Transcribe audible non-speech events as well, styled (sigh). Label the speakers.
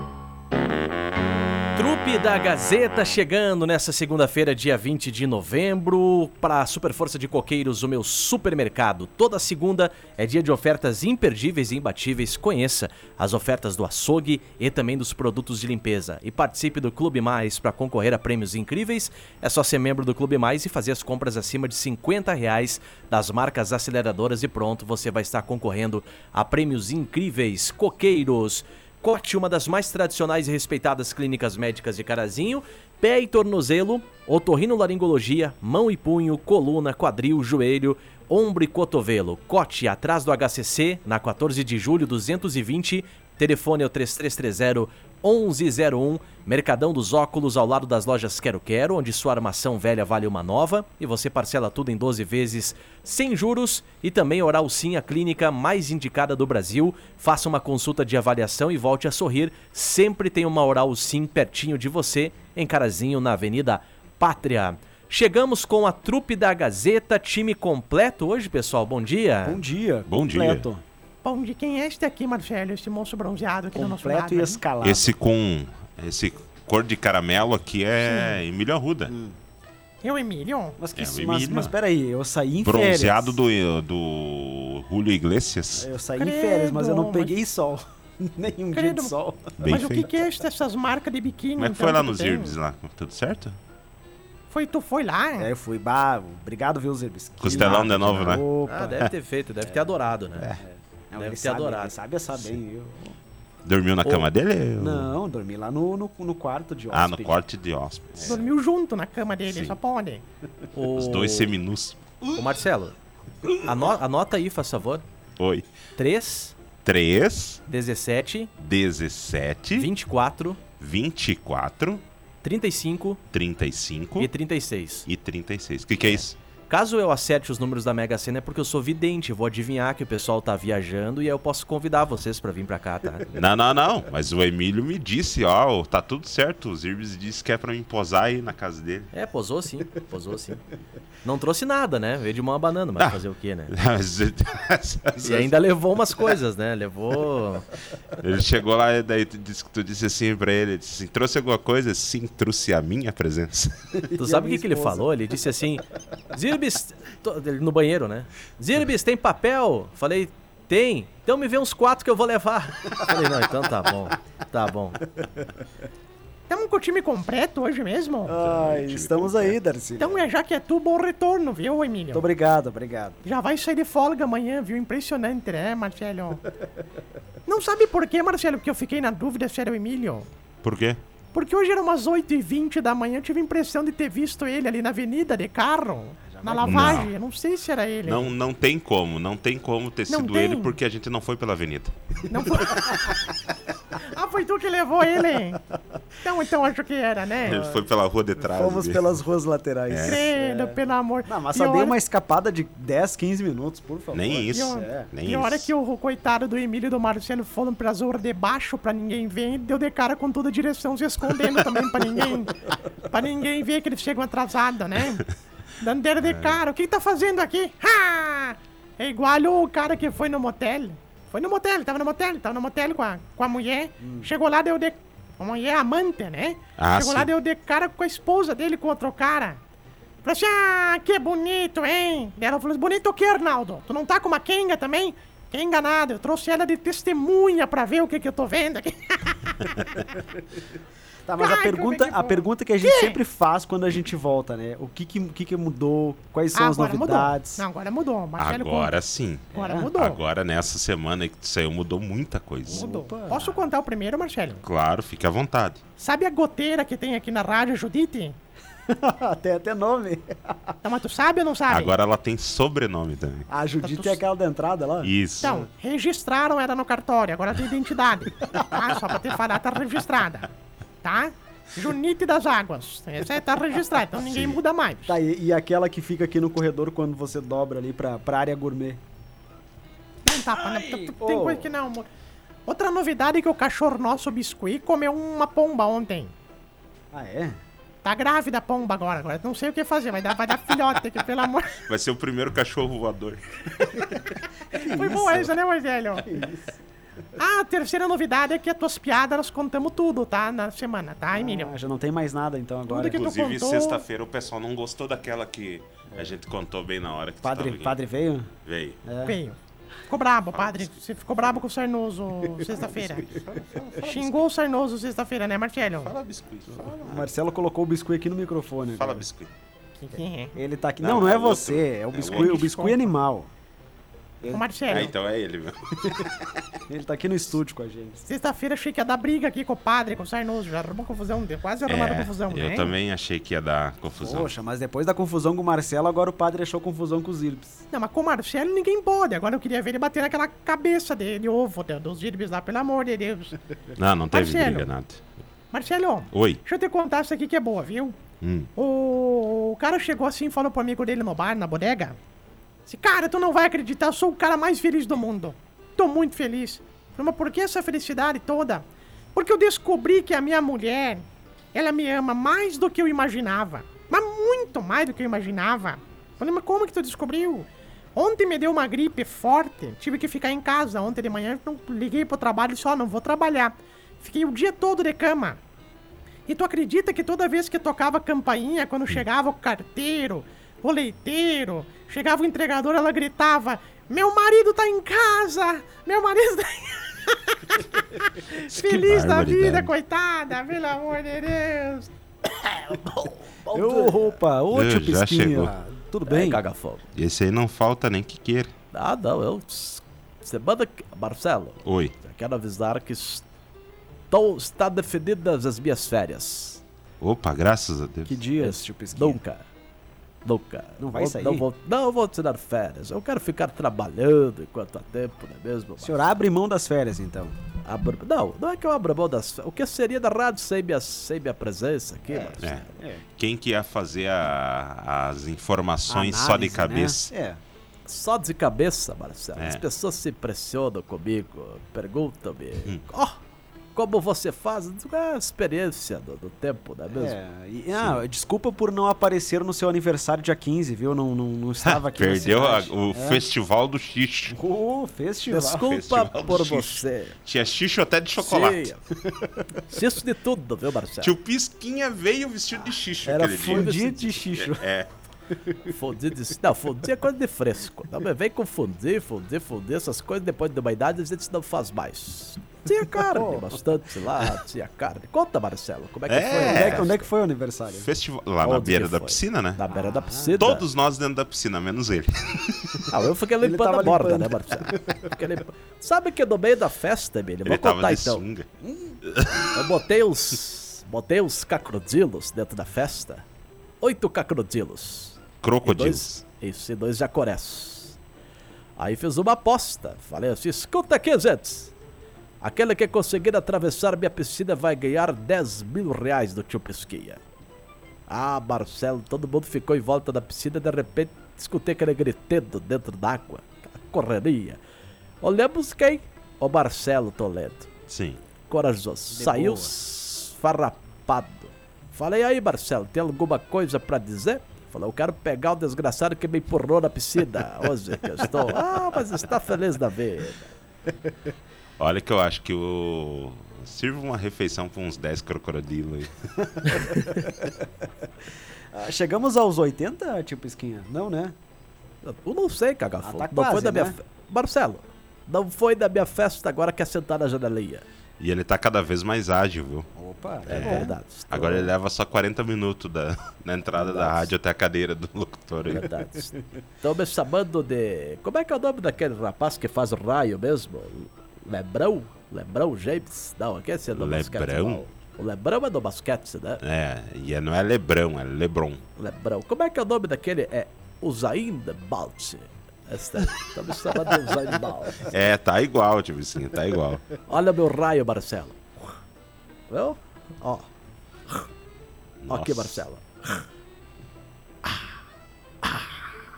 Speaker 1: Trupe da Gazeta chegando nessa segunda-feira, dia 20 de novembro, para a Super Força de Coqueiros, o meu supermercado. Toda segunda é dia de ofertas imperdíveis e imbatíveis. Conheça as ofertas do açougue e também dos produtos de limpeza. E participe do Clube Mais para concorrer a prêmios incríveis. É só ser membro do Clube Mais e fazer as compras acima de 50 reais das marcas aceleradoras e pronto, você vai estar concorrendo a prêmios incríveis. Coqueiros. Cote, uma das mais tradicionais e respeitadas clínicas médicas de Carazinho, pé e tornozelo, otorrinolaringologia, mão e punho, coluna, quadril, joelho, ombro e cotovelo. Cote, atrás do HCC, na 14 de julho 220, telefone é o 3330 1101, Mercadão dos Óculos ao lado das lojas Quero Quero, onde sua armação velha vale uma nova e você parcela tudo em 12 vezes sem juros e também Oral Sim, a clínica mais indicada do Brasil. Faça uma consulta de avaliação e volte a sorrir. Sempre tem uma Oral Sim pertinho de você, em Carazinho, na Avenida Pátria. Chegamos com a trupe da Gazeta, time completo hoje, pessoal. Bom dia.
Speaker 2: Bom dia.
Speaker 3: Bom dia.
Speaker 2: Completo.
Speaker 4: Bom, de quem é este aqui, Marcelo? Este monstro bronzeado aqui do nosso lado.
Speaker 2: Completo e
Speaker 1: né?
Speaker 4: hein?
Speaker 2: escalado.
Speaker 3: Esse com. Esse cor de caramelo aqui é Emílio Arruda.
Speaker 4: Eu, Emílio.
Speaker 2: Mas, que,
Speaker 3: É,
Speaker 2: isso-
Speaker 3: o
Speaker 2: mas,
Speaker 3: Emílio.
Speaker 2: mas peraí, eu saí em
Speaker 3: Bronzeado
Speaker 2: férias.
Speaker 3: do, do Julio Iglesias.
Speaker 4: É,
Speaker 2: Eu saí
Speaker 4: Credo,
Speaker 2: em férias, mas eu não
Speaker 4: mas-
Speaker 2: peguei sol. (laughs) Nenhum dia
Speaker 4: Credo.
Speaker 2: de sol.
Speaker 3: Bem
Speaker 4: Mas o que,
Speaker 3: feito.
Speaker 4: que é este- essas marcas de biquíni?
Speaker 3: Como é que
Speaker 4: então,
Speaker 3: foi lá
Speaker 4: que
Speaker 3: nos
Speaker 4: tem?
Speaker 3: Irbes lá? Tudo certo?
Speaker 4: Foi, tu foi lá? né?
Speaker 2: Aí É, eu fui, bah, obrigado, viu, Zerbis.
Speaker 3: Costelão de novo, né?
Speaker 1: Ah,
Speaker 2: Opa.
Speaker 1: deve ter feito, deve ter adorado, né?
Speaker 2: Não,
Speaker 1: Deve
Speaker 2: ele
Speaker 1: ter
Speaker 2: sabe,
Speaker 1: adorado.
Speaker 2: Ele sabe essa bem, viu?
Speaker 3: Dormiu na cama dele?
Speaker 2: Não, dormi lá no, no, no quarto de hóspede.
Speaker 3: Ah, no
Speaker 2: (laughs)
Speaker 3: corte de hóspedes.
Speaker 4: Dormiu junto na cama dele,
Speaker 3: Sim.
Speaker 4: só pode.
Speaker 1: O...
Speaker 3: Os dois seminus.
Speaker 1: Ô, Marcelo, ano... anota aí, faz favor.
Speaker 3: Oi.
Speaker 1: 3,
Speaker 3: 3,
Speaker 1: 17,
Speaker 3: 17,
Speaker 1: 24,
Speaker 3: 24,
Speaker 1: 35
Speaker 3: 35
Speaker 1: e 36.
Speaker 3: e 36. O que, que é isso?
Speaker 1: Caso eu acerte os números da Mega Sena é porque eu sou vidente, vou adivinhar que o pessoal tá viajando e aí eu posso convidar vocês pra vir pra cá, tá?
Speaker 3: Não, não, não. Mas o Emílio me disse, ó, tá tudo certo. Os Irbes disse que é pra mim posar aí na casa dele.
Speaker 1: É, posou sim, posou sim. Não trouxe nada, né? Veio de uma banana, mas
Speaker 3: Ah.
Speaker 1: fazer o quê, né? E
Speaker 3: (laughs) e
Speaker 1: ainda levou umas coisas, né? Levou.
Speaker 3: Ele chegou lá e daí tu disse, tu disse assim pra ele, disse assim, trouxe alguma coisa? Sim, trouxe a minha presença. (laughs)
Speaker 1: Tu
Speaker 2: (laughs) a
Speaker 1: sabe o que,
Speaker 2: minha
Speaker 1: que ele
Speaker 2: esposa?
Speaker 1: falou? Ele disse assim: Zirbis. Tô- ele No banheiro, né? Zirbis, tem papel? Falei, tem. Então me vê uns quatro que eu vou levar. (laughs) Falei, não, então tá bom. Tá bom.
Speaker 4: Estamos com o time completo hoje mesmo?
Speaker 2: Ai, Ah, estamos aí, Darcy.
Speaker 4: Então é já que é tu, bom retorno, viu, Emílio?
Speaker 2: Muito obrigado, obrigado.
Speaker 4: Já vai sair de folga amanhã, viu? Impressionante, né, Marcelo? Não sabe por quê, Marcelo, que eu fiquei na dúvida se era o Emílio.
Speaker 3: Por quê?
Speaker 4: Porque hoje eram umas 8h20 da manhã, eu tive a impressão de ter visto ele ali na avenida de carro, na lavagem.
Speaker 3: Não.
Speaker 4: Eu não sei se era ele.
Speaker 3: Não, não tem como, não tem como ter
Speaker 4: Não
Speaker 3: sido
Speaker 4: tem.
Speaker 3: ele porque a gente não foi pela avenida.
Speaker 4: Não
Speaker 3: (laughs)
Speaker 4: foi... ah, foi tu que levou ele? Então, então acho que era, né?
Speaker 3: Ele foi pela rua de É. trás.
Speaker 2: Fomos
Speaker 3: dele.
Speaker 2: pelas ruas laterais. É.
Speaker 4: Credo, pelo amor.
Speaker 2: Não, mas
Speaker 4: E
Speaker 2: só dei
Speaker 4: olha-
Speaker 2: uma escapada de 10, 15 minutos, por favor.
Speaker 3: Nem isso,
Speaker 4: Pior.
Speaker 2: é,
Speaker 3: nem
Speaker 4: E a
Speaker 3: isso.
Speaker 4: hora que o coitado do Emílio e do Marcelo foram pra zona de baixo pra ninguém ver, deu de cara com toda a direção se escondendo também pra
Speaker 2: (laughs)
Speaker 4: ninguém. pra ninguém ver que eles chegam atrasados, né? Dando dedo
Speaker 3: É.
Speaker 4: de cara. O que tá fazendo aqui? Ha! É igual o cara que foi no motel. Foi no motel, tava no motel, tava no motel com a, com a mulher. Chegou lá, deu de. A mulher amante, né?
Speaker 3: Hum. Ah,
Speaker 4: Chegou lá,
Speaker 3: sim.
Speaker 4: deu de cara com a esposa dele, com outro cara. Falei assim, ah, que bonito, hein? E ela falou assim, bonito o que, Arnaldo? Tu não tá com uma Kenga também? Kenga nada, eu trouxe ela de testemunha pra ver o que que eu tô vendo aqui.
Speaker 2: Tá, mas a
Speaker 4: Ai,
Speaker 2: pergunta,
Speaker 4: como é que
Speaker 2: a
Speaker 4: foi?
Speaker 2: pergunta que a gente
Speaker 4: Quê?
Speaker 2: sempre faz quando a gente volta, né? O que que, o que, que mudou? Quais (laughs) são as
Speaker 4: mudou.
Speaker 2: novidades? (laughs)
Speaker 4: Não, agora mudou. Marcelo
Speaker 3: Agora sim.
Speaker 4: conta. Agora mudou.
Speaker 3: Agora nessa semana aí que tu saiu mudou muita coisa.
Speaker 4: Mudou.
Speaker 2: Opa.
Speaker 4: Posso contar o primeiro, Marcelo?
Speaker 3: Claro, fique à vontade.
Speaker 4: Sabe a goteira que tem aqui na rádio, Judite?
Speaker 2: até, até nome.
Speaker 4: Então, mas tu sabe ou não sabe?
Speaker 3: Agora ela tem sobrenome também.
Speaker 2: A Judite
Speaker 4: tu-
Speaker 2: é aquela da entrada lá.
Speaker 3: Isso.
Speaker 4: Então, registraram ela no cartório, agora tem identidade. tá? Só pra te falar, tá registrada. Tá? Junite das águas. Essa aí tá registrada, então ninguém
Speaker 3: Sim.
Speaker 4: muda mais.
Speaker 2: Tá, e, e aquela que fica aqui no corredor quando você dobra ali pra, pra área gourmet.
Speaker 4: Não tapa, né? Tem
Speaker 2: oh.
Speaker 4: coisa que não. mo- Outra novidade é que o cachorro nosso, o Biscuit, comeu uma pomba ontem.
Speaker 2: Ah, é?
Speaker 4: Tá grávida a pomba agora, agora. Não sei o que fazer, vai dar, vai dar filhote aqui, pelo amor.
Speaker 3: Vai ser o primeiro cachorro voador.
Speaker 4: Foi boa essa, né,
Speaker 3: (laughs)
Speaker 4: Marcelo? Ah, a terceira novidade é que as tuas piadas nós contamos tudo, tá? Na semana, tá, Emílio?
Speaker 2: Ah, já não tem mais nada então agora.
Speaker 4: que tu
Speaker 3: Inclusive,
Speaker 4: contou-
Speaker 3: sexta-feira o pessoal não gostou daquela que a gente contou bem na hora que é? tu tava
Speaker 2: Padre,
Speaker 3: aqui.
Speaker 2: padre É. veio?
Speaker 3: Veio.
Speaker 4: Veio. Ficou brabo, padre. Você ficou brabo com o Sarnoso
Speaker 3: (laughs)
Speaker 4: sexta-feira. Xingou o Sarnoso sexta-feira, né, Marcelo?
Speaker 3: Fala biscuit. Fala,
Speaker 2: O Marcelo colocou o biscuit aqui no microfone.
Speaker 3: Ah. fala
Speaker 2: agora.
Speaker 3: biscuit.
Speaker 4: Que que é?
Speaker 2: Ele tá aqui.
Speaker 3: Não,
Speaker 2: Não, não é
Speaker 3: é outro.
Speaker 2: você, é o
Speaker 3: É
Speaker 2: biscuit,
Speaker 3: outro.
Speaker 2: o biscuit animal.
Speaker 4: Ô,
Speaker 3: Ah,
Speaker 4: Marcelo,
Speaker 3: então é ele, meu.
Speaker 2: Ele tá aqui no estúdio com a gente.
Speaker 4: sexta-feira achei que ia dar briga aqui com o padre, com o Sarnoso. Já arrumou confusão, deu quase arrumaram confusão,
Speaker 3: É, eu
Speaker 4: né?
Speaker 3: também achei que ia dar confusão.
Speaker 2: Poxa, mas depois da confusão com o Marcelo, agora o padre achou confusão com os Irps.
Speaker 4: Não, mas com o Marcelo ninguém pode. Agora eu queria ver ele bater naquela cabeça de, de ovo de- dos írbis lá, pelo amor de Deus.
Speaker 3: Não, não teve
Speaker 4: Marcelo.
Speaker 3: briga, nada.
Speaker 4: Marcelo,
Speaker 3: Oi.
Speaker 4: deixa eu te contar isso aqui que é boa, viu?
Speaker 3: Hum.
Speaker 4: O, o cara chegou assim e falou pro amigo dele no bar, na bodega. Esse cara, tu não vai acreditar, eu sou o cara mais feliz do mundo. Tô muito feliz. Falei, mas por que essa felicidade toda? Porque eu descobri que a minha mulher, ela me ama mais do que eu imaginava. Mas muito mais do que eu imaginava. Falei, mas como que tu descobriu? Ontem me deu uma gripe forte, tive que ficar em casa ontem de manhã, não liguei pro trabalho e só não vou trabalhar. Fiquei o dia todo de cama. E tu acredita que toda vez que tocava campainha, quando chegava o carteiro, o leiteiro, chegava o entregador, ela gritava: Meu marido tá em casa! Meu marido tá em casa! Feliz da vida,
Speaker 3: barbaridade.
Speaker 4: coitada, pelo amor de Deus!
Speaker 2: Ô, opa, ô
Speaker 3: Eu,
Speaker 2: tio
Speaker 3: já chegou.
Speaker 2: Pisquinha. Tudo bem?
Speaker 1: É, caga fogo.
Speaker 3: Esse aí não falta nem que queira.
Speaker 1: Ah, não, eu. Semana que. Marcelo,
Speaker 3: Oi.
Speaker 1: eu quero avisar que estou, está definidas as minhas férias.
Speaker 3: Opa, graças a Deus.
Speaker 2: Que dias, tio Pisquinha?
Speaker 1: Nunca. Nunca.
Speaker 2: Não vai
Speaker 1: Vou-
Speaker 2: sair?
Speaker 1: Não vou, não vou tirar férias. Eu quero ficar trabalhando enquanto há tempo, não é mesmo?
Speaker 2: O senhor abre mão das férias, então.
Speaker 1: Abro- não, não é que eu abra mão das férias. O que seria da rádio sem minha, sem minha presença aqui, Marcelo?
Speaker 3: É. Quem que ia fazer a- as informações
Speaker 2: Análise,
Speaker 3: só de cabeça?
Speaker 2: Né?
Speaker 1: Só de cabeça, Marcelo.
Speaker 3: É.
Speaker 1: As pessoas se impressionam comigo,
Speaker 3: Hum.
Speaker 1: perguntam-me, ó, como você faz? Eu digo, "Ah, experiência do, do tempo, não é mesmo?
Speaker 2: É. é. E, ah, desculpa por não aparecer no seu aniversário dia 15, viu? Não, não, não estava
Speaker 3: (laughs)
Speaker 2: aqui. É. na
Speaker 3: Perdeu a-
Speaker 2: cidade.
Speaker 3: o festival do xixo.
Speaker 2: Ô, festival.
Speaker 1: Desculpa
Speaker 3: Festival do
Speaker 1: por
Speaker 3: um Xixi.
Speaker 1: você.
Speaker 3: Tinha xixo até de chocolate.
Speaker 1: (laughs) Sim. Isso de tudo, viu, Marcelo?
Speaker 3: Tio Pisquinha veio vestido de xixo
Speaker 2: Era
Speaker 3: aquele dia.
Speaker 2: fundido de xixo.
Speaker 3: É,
Speaker 1: Fundir de... Não, fundir é coisa de fresco. Não me vem confundir, fundir, fundir, essas coisas depois de uma idade a gente não faz mais. Tinha carne, bastante lá, tinha carne. Conta, Marcelo, como é que
Speaker 3: É.
Speaker 1: foi?
Speaker 2: Onde, é que, onde é que foi o aniversário?
Speaker 3: festival. Lá na
Speaker 1: Onde
Speaker 3: beira
Speaker 1: que
Speaker 3: da
Speaker 1: foi?
Speaker 3: piscina, né?
Speaker 1: Na beira da piscina.
Speaker 3: Todos nós dentro da piscina, menos ele.
Speaker 1: Ah, eu fiquei
Speaker 2: Ele
Speaker 1: limpando
Speaker 2: tava
Speaker 1: a borda,
Speaker 2: limpando.
Speaker 1: né, Marcelo? Fiquei limpa- Sabe que no meio da festa, Emílio,
Speaker 3: Ele
Speaker 1: vou
Speaker 3: tava
Speaker 1: contar
Speaker 3: de
Speaker 1: então.
Speaker 3: sunga.
Speaker 1: Eu botei os. Botei os crocodilos dentro da festa. Oito crocodilos. E
Speaker 3: Crocodilos.
Speaker 1: dois, isso, e dois jacarés. Aí fiz uma aposta. Falei assim: escuta aqui, gente. Aquele que conseguir atravessar minha piscina vai ganhar 10 mil reais do tio Pesquinha. Ah, Marcelo, todo mundo ficou em volta da piscina de repente escutei aquele gritando dentro d'água. aquela Correria. Olhamos quem? O Marcelo Toledo
Speaker 3: Sim.
Speaker 1: corajoso.
Speaker 2: De
Speaker 1: Saiu
Speaker 2: boa.
Speaker 1: farrapado. Falei, aí, Marcelo, tem alguma coisa pra dizer? Falei, eu quero pegar o desgraçado que me empurrou na
Speaker 2: (laughs)
Speaker 1: piscina hoje que eu estou. Ah, mas está feliz da vida.
Speaker 3: Olha que eu acho que o. Sirva uma refeição com uns 10 crocodilos aí.
Speaker 2: Ah, chegamos aos 80, tio Pisquinha? Não, né?
Speaker 1: Eu não sei, cagafo.
Speaker 2: Ah, tá
Speaker 1: não foi
Speaker 2: quase,
Speaker 1: da minha
Speaker 2: né?
Speaker 1: fe- Marcelo, não foi da minha festa agora que é sentar na janelinha.
Speaker 3: E ele tá cada vez mais ágil, viu?
Speaker 2: Opa,
Speaker 1: É,
Speaker 2: bom.
Speaker 1: verdade. estou-
Speaker 3: Agora ele leva só 40 minutos da, da entrada da
Speaker 1: Verdade.
Speaker 3: rádio até a cadeira do locutor aí.
Speaker 1: Verdade. Estão me chamando de. Como é que é o nome daquele rapaz que faz raio mesmo? Lebrão? Lebrão James? Não, aqui é esse do basquete.
Speaker 3: Lebrão?
Speaker 1: não. O Lebrão é do basquete, né?
Speaker 3: É, e é- não é Lebrão, é Lebron.
Speaker 1: Lebrão. Como é que é o nome daquele? É Usainda Balt. Estão tá me chamando de Usain Balt.
Speaker 3: É, tá igual, tipo assim, tá igual.
Speaker 1: Olha meu raio, Marcelo. Viu? Ó.
Speaker 3: Nossa.
Speaker 2: Ok, Marcelo.